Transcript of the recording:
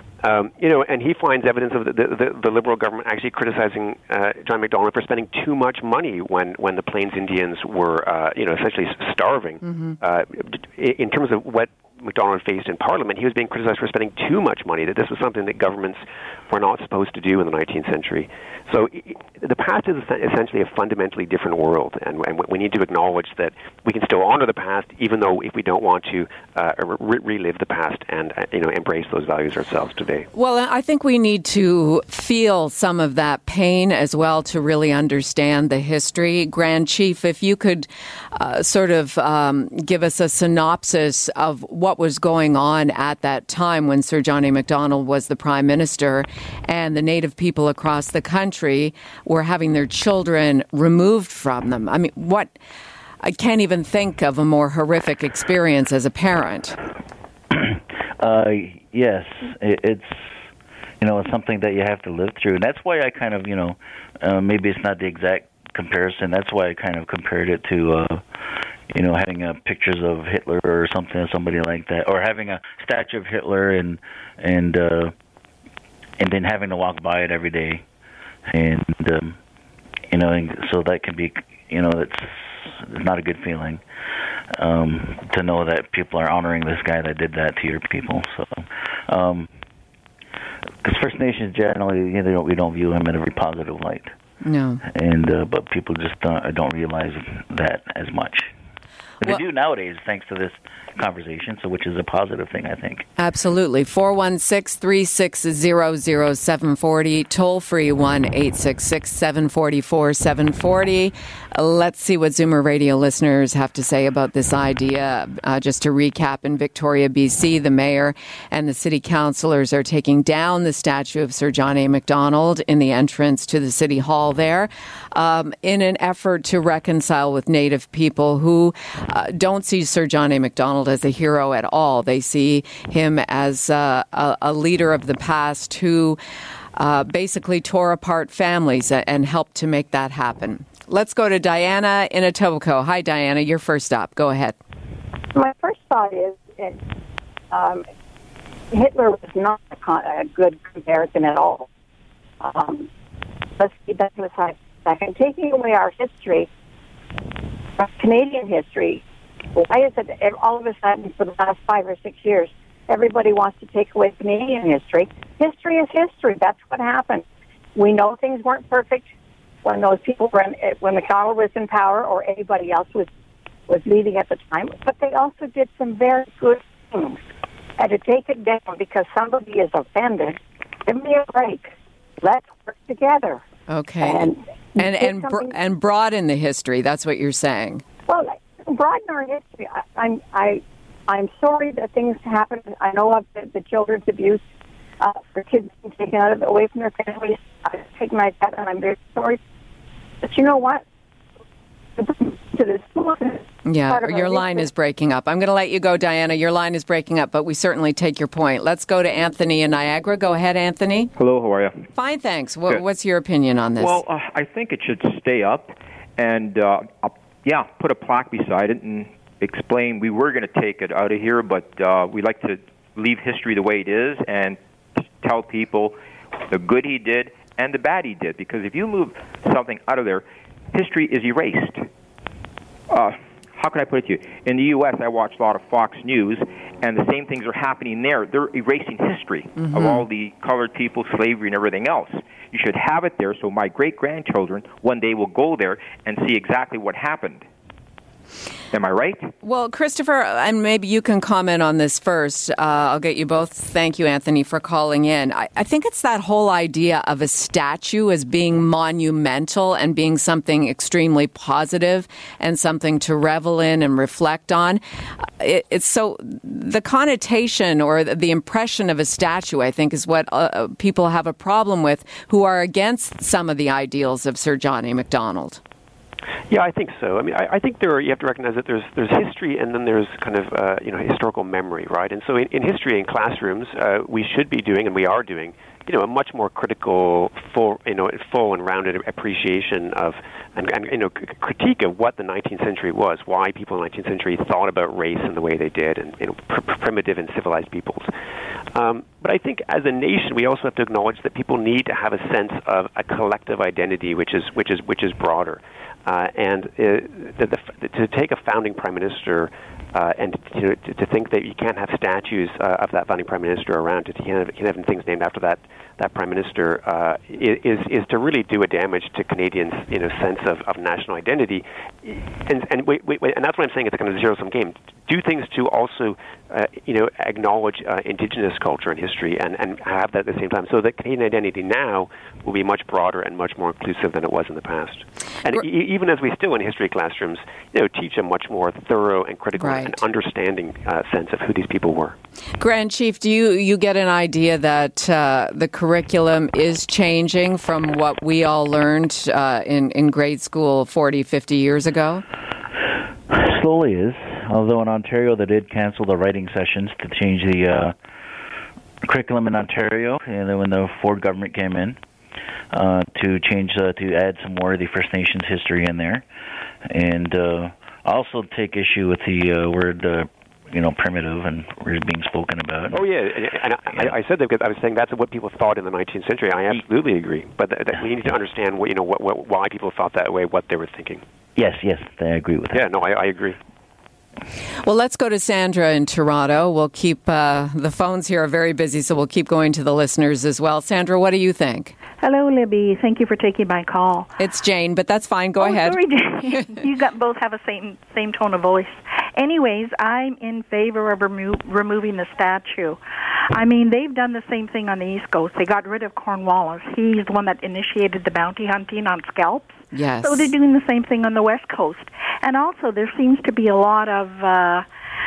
Um, you know, and he finds evidence of the, the, the liberal government actually criticizing uh, John Macdonald for spending too much money when, when the Plains Indians were, uh, you know, essentially starving. Mm-hmm. Uh, in terms of what Macdonald faced in Parliament, he was being criticized for spending too much money, that this was something that governments were not supposed to do in the 19th century. So the past is essentially a fundamentally different world, and, and we need to acknowledge that we can still honor the past, even though if we don't want to uh, re- relive the past and uh, you know embrace those values ourselves today. Well, I think we need to feel some of that pain as well to really understand the history. Grand Chief, if you could uh, sort of um, give us a synopsis of what was going on at that time when Sir Johnny Macdonald was the Prime Minister and the Native people across the country were having their children removed from them. I mean, what? I can't even think of a more horrific experience as a parent. Uh, yes, it, it's you know it's something that you have to live through, and that's why I kind of you know uh, maybe it's not the exact comparison. That's why I kind of compared it to uh, you know, having uh, pictures of Hitler or something, somebody like that, or having a statue of Hitler and and uh, and then having to walk by it every day, and um, you know, and so that can be, you know, it's not a good feeling um, to know that people are honoring this guy that did that to your people. So, um, because First Nations generally, you know, we don't view him in a very positive light. No. And uh, but people just don't, don't realize that as much. But well, they do nowadays, thanks to this conversation, so which is a positive thing, I think. Absolutely. 416 360 0740, toll free 1 866 744 740. Let's see what Zoomer Radio listeners have to say about this idea. Uh, just to recap, in Victoria, BC, the mayor and the city councillors are taking down the statue of Sir John A. Macdonald in the entrance to the city hall there um, in an effort to reconcile with Native people who uh, don't see Sir John A. Macdonald as a hero at all. They see him as uh, a, a leader of the past who uh, basically tore apart families and helped to make that happen. Let's go to Diana in Etobicoke. Hi, Diana. Your first stop. Go ahead. My first thought is um, Hitler was not a, good comparison at all. Um, let's keep that to a second. Taking away our history, our Canadian history, why is it all of a sudden for the last five or six years everybody wants to take away Canadian history? History is history. That's what happened. We know things weren't perfect when those people were in, when Macdonald was in power or anybody else was was leading at the time. But they also did some very good things. And to take it down because somebody is offended, give me a break. Let's work together. Okay. And and and, bro- and broaden the history. That's what you're saying. Well, broaden our history. I, I'm I I'm sorry that things happen. I know of the, the children's abuse uh, for kids being taken out of away from their families. I take my that, and I'm very sorry but you know what? Yeah, your line is breaking up. I'm going to let you go, Diana. Your line is breaking up, but we certainly take your point. Let's go to Anthony in Niagara. Go ahead, Anthony. Hello, how are you? Fine, thanks. What, what's your opinion on this? Well, uh, I think it should stay up, and uh, yeah, put a plaque beside it and explain we were going to take it out of here, but uh, we like to leave history the way it is and tell people the good he did and the bad he did. Because if you move something out of there, history is erased. Uh, how can I put it to you? In the U.S., I watch a lot of Fox News, and the same things are happening there. They're erasing history mm-hmm. of all the colored people, slavery, and everything else. You should have it there so my great grandchildren one day will go there and see exactly what happened. Am I right? Well, Christopher, and maybe you can comment on this first. Uh, I'll get you both. Thank you, Anthony, for calling in. I, I, think it's that whole idea of a statue as being monumental and being something extremely positive and something to revel in and reflect on. It, it's so the connotation or the impression of a statue, I think, is what uh, uh, people have a problem with who are against some of the ideals of Sir John A. Macdonald. Yeah, I think so. I mean, I, I think there are, you have to recognize that there's there's history and then there's kind of uh, you know historical memory, right? And so in, in history in classrooms, uh, we should be doing and we are doing you know a much more critical, full you know full and rounded appreciation of and, and you know critique of what the 19th century was, why people in the 19th century thought about race in the way they did, and you know pr- primitive and civilized peoples. Um, but I think as a nation, we also have to acknowledge that people need to have a sense of a collective identity, which is which is which is broader. Uh, and uh, the, the, to take a founding prime minister uh, and you know, to, to think that you can't have statues uh, of that founding prime minister around, to, you can't have, can't have things named after that that prime minister uh, is is to really do a damage to Canadians' you know sense of, of national identity, and and wait, wait, wait, and that's what I'm saying. It's a kind of zero sum game. Do things to also uh, you know acknowledge uh, Indigenous culture and history, and and have that at the same time. So that Canadian identity now will be much broader and much more inclusive than it was in the past. And e- even as we still in history classrooms, you know, teach a much more thorough and critical right. and understanding uh, sense of who these people were. Grand Chief, do you you get an idea that uh, the curriculum is changing from what we all learned uh, in, in grade school 40, 50 years ago? Slowly is. Although in Ontario they did cancel the writing sessions to change the uh, curriculum in Ontario, and then when the Ford government came in uh, to change uh, to add some more of the First Nations history in there, and uh, also take issue with the uh, word you know primitive and was being spoken about. Oh yeah, and I, I, I said that because I was saying that's what people thought in the 19th century. I absolutely agree, but th- that we need to understand what you know what, what why people thought that way, what they were thinking. Yes, yes, I agree with that. Yeah, no, I, I agree. Well, let's go to Sandra in Toronto. We'll keep uh, the phones here are very busy, so we'll keep going to the listeners as well. Sandra, what do you think? Hello, Libby. Thank you for taking my call. It's Jane, but that's fine. Go oh, ahead. Sorry, Jane. you got both have a same same tone of voice. Anyways, I'm in favor of remo- removing the statue. I mean, they've done the same thing on the East Coast. They got rid of Cornwallis. He's the one that initiated the bounty hunting on scalps. Yes. So they're doing the same thing on the West Coast. And also, there seems to be a lot of, uh,